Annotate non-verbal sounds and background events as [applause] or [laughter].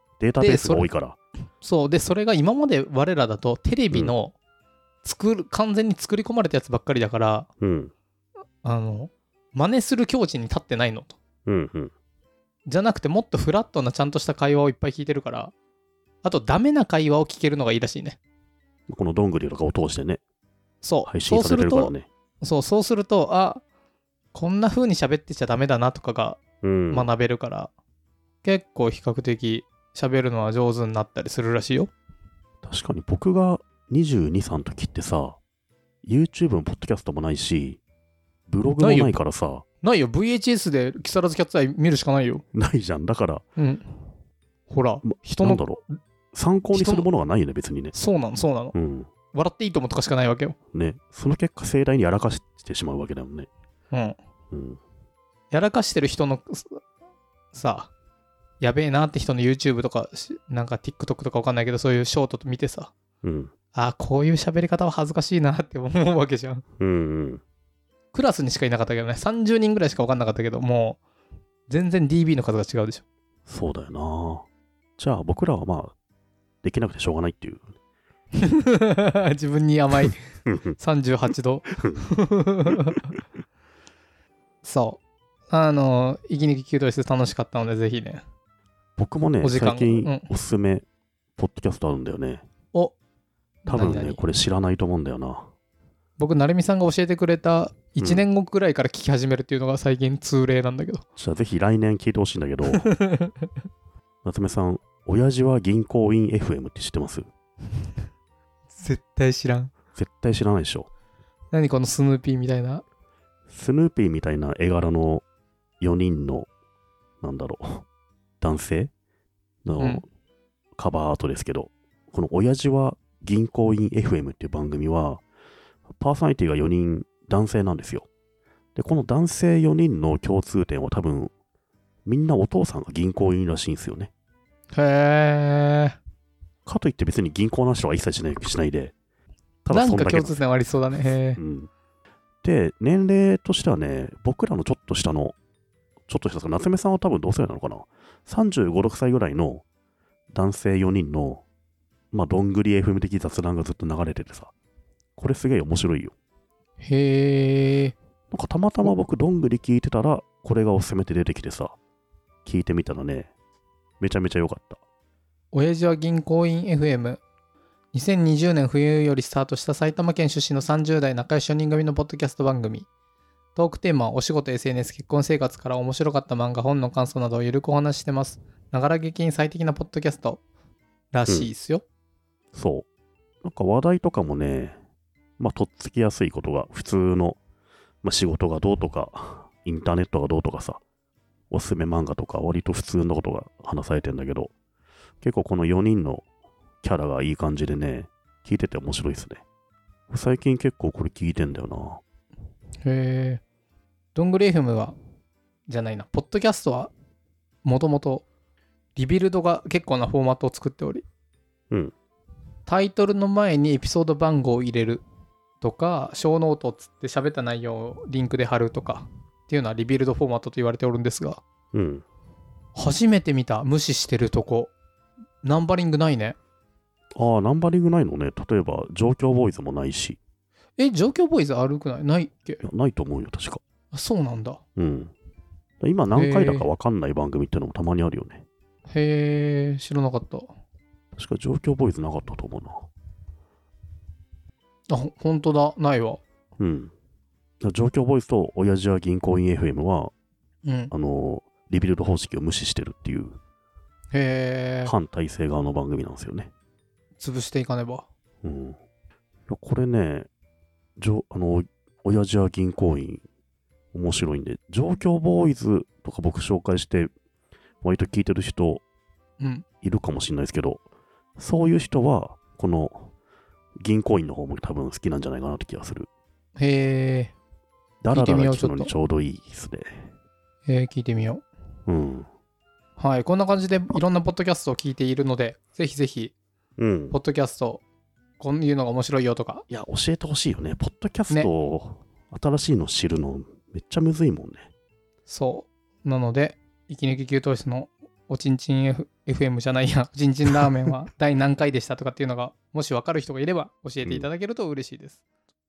データベースが多いから。うそうでそれが今まで我らだとテレビの作る、完全に作り込まれたやつばっかりだからうん。あの真似する境地に立ってないのとうんうん。じゃなくてもっとフラットなちゃんとした会話をいっぱい聞いてるからあと、ダメな会話を聞けるのがいいらしいね。このどんぐりとかを通してね、そう。配そ信うさすれてるるからと、ね。そう、そうすると、あ、こんな風に喋ってちゃダメだなとかがうん。学べるから、結構比較的喋るのは上手になったりするらしいよ。確かに僕が22、3の時ってさ、YouTube もポッドキャストもないし、ブログもないよないからさ、ないよ、VHS で木更津キャッツアイ見るしかないよ。ないじゃん。だから、うん。ほら、ま人なのんだ、ろう。参考にするものがないよね、別にね。そうなの、そうなの。うん。笑っていいともとかしかないわけよ。ね。その結果、盛大にやらかしてしまうわけだもんね。うん。うん。やらかしてる人のすさ、やべえなって人の YouTube とか、しなんか TikTok とかわかんないけど、そういうショート見てさ、うん。あーこういう喋り方は恥ずかしいなって思うわけじゃん。うんうん。クラスにしかいなかったけどね、30人ぐらいしかわかんなかったけど、もう、全然 DB の数が違うでしょ。そうだよな。じゃあ、僕らはまあ、できなくてしょうがないっていう。 [laughs] 自分に甘いうん38度 [laughs] そうあの息抜き給湯室楽しかったのでぜひね僕もね、お時間最近うんおすすめ、ポッドキャストあるんだよね。お多分何ね、々これ知らないと思うんだよな。僕成美さんが教えてくれたうん1年後くらいから聞き始めるっていうのが最近通例なんだけど、じゃあぜひ来年聞いてほしいんだ [laughs] けど、夏目さん、親父は銀行員 FM って知ってます絶対知らん絶対知らないでしょ。何このスヌーピーみたいなスヌーピーみたいな絵柄の4人の、なんだろう、男性うのんカバーアートですけど、この親父は銀行員 FM っていう番組は、パーソナリティが4人男性なんですよ。で、この男性4人の共通点は多分、みんなお父さんが銀行員らしいんですよね。へかといって別に銀行の話は一切しないしないで、えたなだそんんかだけな共んです通点はありそうだねへえうん、で、年齢としてはね、僕らのちょっと下の、ちょっと下ですか夏目さんは多分同世代なのかな、35、6歳ぐらいの男性4人の、まあ、どんぐり FM 的雑談がずっと流れててさ、これすげえ面白いよ。へえなんかたまたま僕、どんぐり聞いてたら、これがおすすめで出てきてさ、聞いてみたらね、めちゃめちゃ良かった。親父は銀行員 FM 2020年冬よりスタートした埼玉県出身の30代仲良し4人組のポッドキャスト番組トークテーマはお仕事 SNS 結婚生活から面白かった漫画本の感想などをゆるくお話ししてますながら劇に最適なポッドキャストらしいっすよ、そう。なんか話題とかもね、まあ、とっつきやすいことが、普通の、まあ、仕事がどうとか、インターネットがどうとかさ、おすすめ漫画とか、割と普通のことが話されてんだけど、結構この4人のキャラがいい感じでね、聞いてて面白いですね。最近結構これ聞いてんだよな。へえどんぐり FM はじゃないなポッドキャストはもともとリビルドが結構なフォーマットを作っておりうんタイトルの前にエピソード番号を入れるとか小ノートっつって喋った内容をリンクで貼るとかっていうのはリビルドフォーマットと言われておるんですがうん。初めて見た無視してるとこナンバリングないねああ、ナンバリングないのね。例えば、状況ボーイズもないし、え状況ボーイズ歩くないないっけいやないと思うよ、確か。あそうなんだうん。今何回だか分かんない番組ってのもたまにあるよね。へえ知らなかった確か状況ボーイズなかったと思うあほほんとだないわな。うん。状況ボーイズと親父は銀行員 FM は、うんあのーリビルド方式を無視してるっていうへえ反体制側の番組なんですよね。潰していかねばうん。いやこれね、じょあの、親父は銀行員、面白いんで、状況ボーイズとか僕紹介して、割と聞いてる人うんいるかもしれないですけど、そういう人は、この銀行員の方も多分好きなんじゃないかなって気がする。へだ聞らいてだみよらう聞くのにちょうどいいですね。えへー聞いてみよううん。はいこんな感じでいろんなポッドキャストを聞いているのでぜひぜひうんポ。ッドキャストこういうのが面白いよとかいや、教えてほしいよね。ポッドキャストを、新しいの知るの、めっちゃむずいもんね。そうなので息抜き給湯室のおちんちん、F、FM じゃないやおちんちんラーメ [laughs] ンは第何回でしたとかっていうのがもし分かる人がいれば教えていただけると嬉しいです、